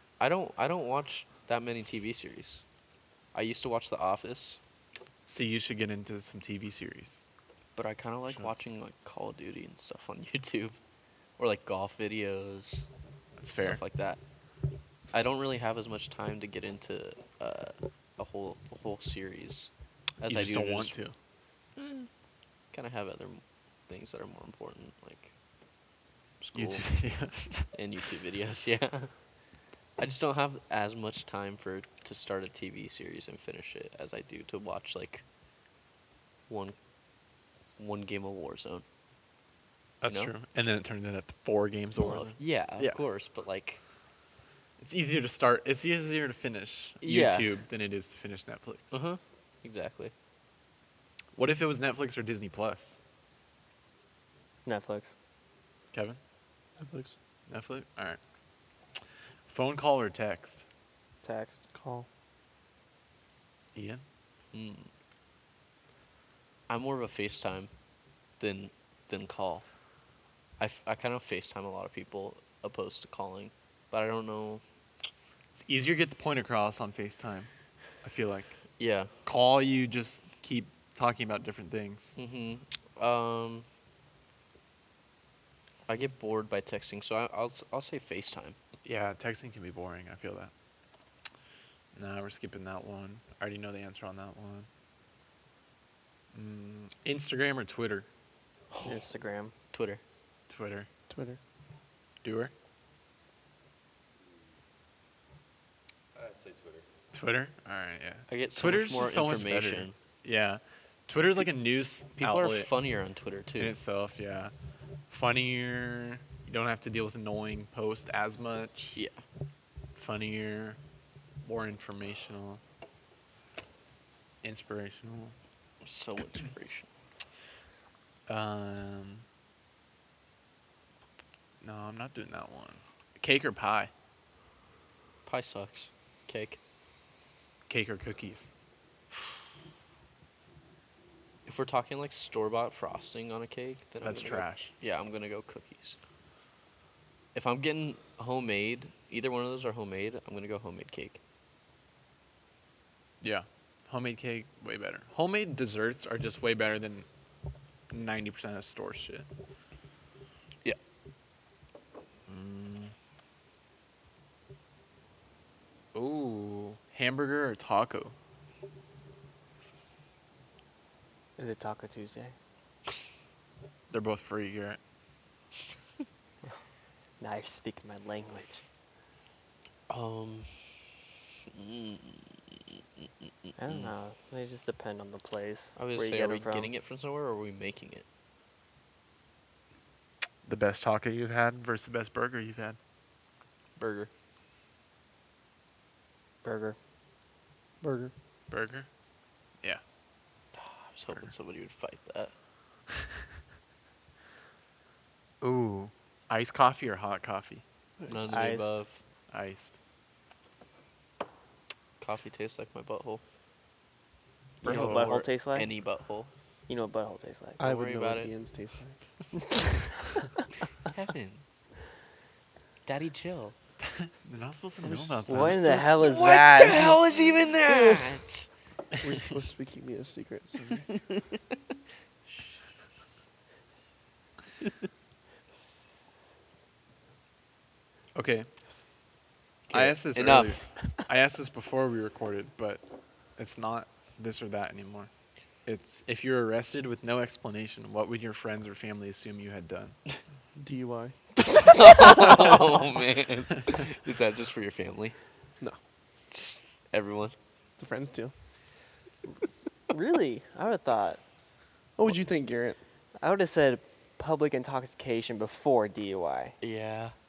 I don't. I don't watch that many TV series. I used to watch The Office, See, you should get into some TV series. but I kind of like Sure. watching like Call of Duty and stuff on YouTube, or like golf videos, That's fair. stuff like that. I don't really have as much time to get into uh, a whole multiple series. As you I just do don't want to. Kind of have other m- things that are more important, like school YouTube videos. and YouTube videos. Yeah, I just don't have as much time for to start a TV series and finish it as I do to watch like one one game of Warzone. That's know? true. And then it turns into four games of Well, Warzone. yeah, of Yeah. course, but like It's easier to start. It's easier to finish Yeah. YouTube than it is to finish Netflix. Uh huh. Exactly. What if it was Netflix or Disney Plus? Netflix. Kevin, Netflix. Netflix. All right. Phone call or text? Text. Call. Ian. Mm. I'm more of a FaceTime than than call. I, f- I kind of FaceTime a lot of people opposed to calling, but I don't know. It's easier to get the point across on FaceTime. I feel like Yeah. call you just keep talking about different things. hmm Um. I get bored by texting, so I, I'll s- I'll say FaceTime. Yeah, texting can be boring. I feel that. Nah, we're skipping that one. I already know the answer on that one. Mm, Instagram or Twitter? Instagram. Twitter. Twitter. Twitter. Doer? I'd say Twitter. Twitter? All right, yeah. I get so Twitter's much more just so much better. information. Yeah. Twitter's like a news people are outlet funnier on Twitter too. in itself, yeah. Funnier. You don't have to deal with annoying posts as much. yeah. Funnier. More informational. Inspirational. So inspirational. Um, no, I'm not doing that one. Cake or pie? Pie sucks. Cake. Cake or cookies? If we're talking like store bought frosting on a cake, then That's I'm gonna go- trash. yeah, I'm gonna go cookies. If I'm getting homemade, either one of those are homemade. I'm gonna go homemade cake. Yeah. Homemade cake, way better. Homemade desserts are just way better than 90% of store shit. Yeah. Mm. Ooh. Hamburger or taco? Is it Taco Tuesday? They're both free, Garrett. Now you're speaking my language. Um, mm, I don't know. They just depend on the place. I was where gonna you say, get are we from. getting it from somewhere or are we making it? The best taco you've had versus the best burger you've had. Burger. Burger. Burger. Burger? Yeah. I was hoping somebody would fight that. Ooh. Iced coffee or hot coffee? None of the Iced. above. Iced. Coffee tastes like my butthole. You know Burger what or butthole tastes like? Any butthole. You know what butthole tastes like? I Don't would worry know about what it. Ian's taste like. Heaven. Daddy, chill. They're not supposed to I'm know s- about that. What in the Just- hell is that? is even that? We're supposed to be keeping it a secret. So we- Okay. I asked this Enough. earlier. I asked this before we recorded, but it's not this or that anymore. It's if you're arrested with no explanation, what would your friends or family assume you had done? DUI. oh man. Is that just for your family? No. Everyone? The friends do. really? I would have thought. What would you think, Garrett? I would have said public intoxication before DUI. Yeah.